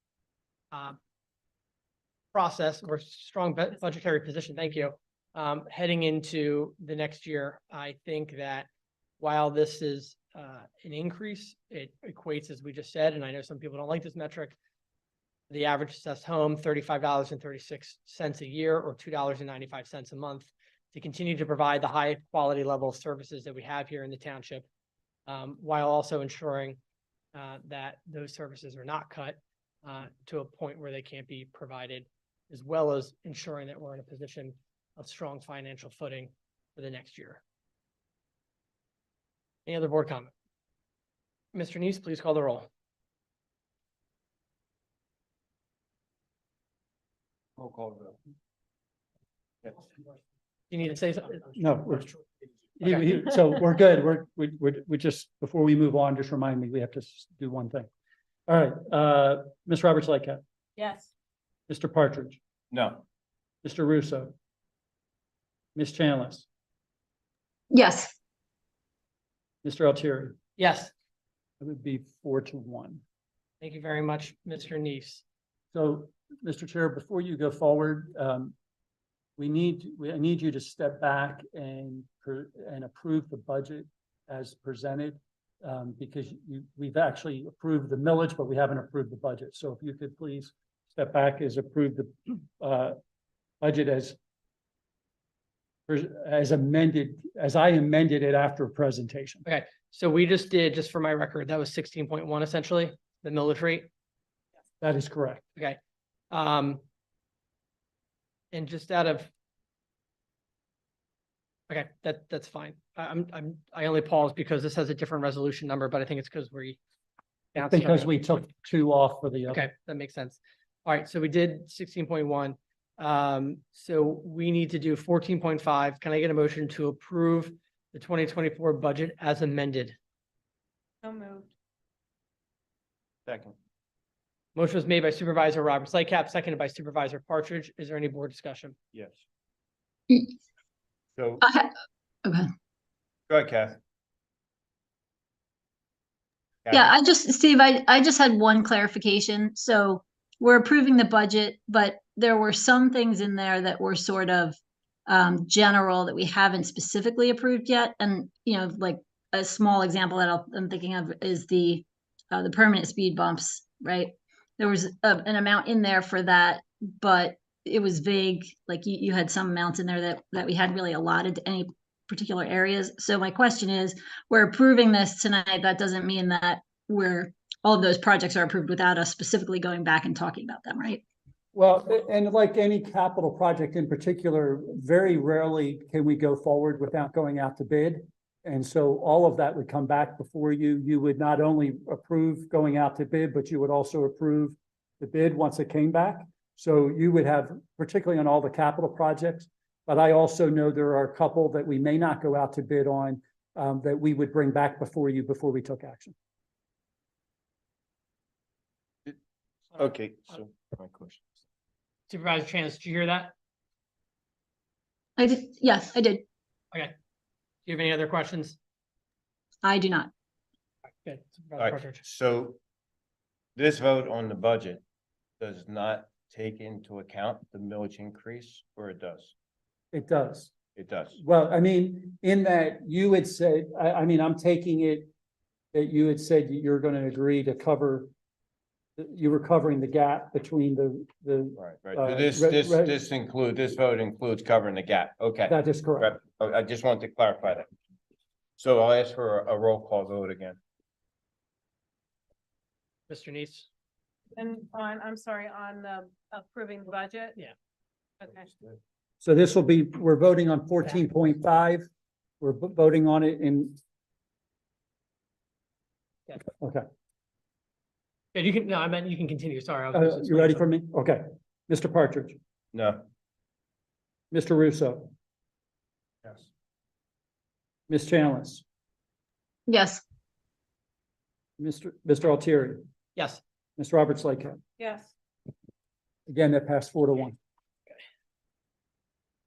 um, process, we're strong bu- budgetary position, thank you. Um, heading into the next year, I think that while this is uh, an increase, it equates, as we just said, and I know some people don't like this metric, the average assessed home, thirty-five dollars and thirty-six cents a year or two dollars and ninety-five cents a month to continue to provide the high quality level of services that we have here in the township, um, while also ensuring uh, that those services are not cut uh, to a point where they can't be provided, as well as ensuring that we're in a position of strong financial footing for the next year. Any other board comment? Mr. Neese, please call the roll. Roll call vote. You need to say something. No, we're, he- Okay. he- so we're good. We're, we, we, we just, before we move on, just remind me, we have to s- do one thing. All right, uh, Ms. Roberts Lightcap, Yes. Mr. Partridge, No. Mr. Russo. Ms. Chanlis, Yes, Mr. Altieri, Yes, it would be four to one. thank you very much, Mr. Neese. So, Mr. Chair, before you go forward, um, we need, we, I need you to step back and, per- and approve the budget as presented. Um, because you, we've actually approved the millage, but we haven't approved the budget. So if you could please step back as approve the, uh, budget as pres- as amended, as I amended it after presentation. So we just did, just for my record, that was sixteen point one essentially, the millage rate. That is correct. Okay. Um. And just out of. Okay, that, that's fine. I- I'm, I'm, I only paused because this has a different resolution number, but I think it's because we. bounced something Because we took two off for the other. Okay, that makes sense. All right, so we did sixteen point one. Um, so we need to do fourteen point five. Can I get a motion to approve the twenty twenty-four budget as amended? So moved. Second. Motion was made by Supervisor Roberts Lightcap, seconded by Supervisor Partridge. Is there any board discussion? Yes. Y- So, I ha- okay. go ahead, Kath. yeah, I just, Steve, I, I just had one clarification. So we're approving the budget, but there were some things in there that were sort of um, general that we haven't specifically approved yet. And, you know, like a small example that I'll- I'm thinking of is the, uh, the permanent speed bumps, right? There was a- an amount in there for that, but it was vague. Like you, you had some amounts in there that, that we hadn't really allotted to any particular areas. So my question is, we're approving this tonight, that doesn't mean that we're, all of those projects are approved without us specifically going back and talking about them, right? Well, a- and like any capital project in particular, very rarely can we go forward without going out to bid. And so all of that would come back before you. You would not only approve going out to bid, but you would also approve the bid once it came back. So you would have, particularly on all the capital projects. But I also know there are a couple that we may not go out to bid on, um, that we would bring back before you, before we took action. Okay, so my question. Supervisor Chance, did you hear that? I did, yeah, I did. Do you have any other questions? I do not. Good. Supervisor All right, Partridge. so this vote on the budget does not take into account the millage increase, or it does? It does. It does. Well, I mean, in that you had said, I, I mean, I'm taking it that you had said you're gonna agree to cover, that you were covering the gap between the, the, Right, right. Uh, So This, re- this, re- this include, this vote includes covering the gap. Okay. that is correct. Right. Oh, I just wanted to clarify that. So I'll ask for a a roll call vote again. Mr. Neese? And on, I'm sorry, on the approving the budget? Yeah. Okay. So this will be, we're voting on fourteen point five. We're vo- voting on it in, Yeah, you can, no, I meant you can continue. Sorry. I was- uh, you ready for me? Okay. Mr. Partridge, No. Mr. Russo, Yes. Ms. Chalice, Yes, Mr. Mr. Altieri, Yes, Ms. Roberts Lakehead. Yes. Again, that passed four to one.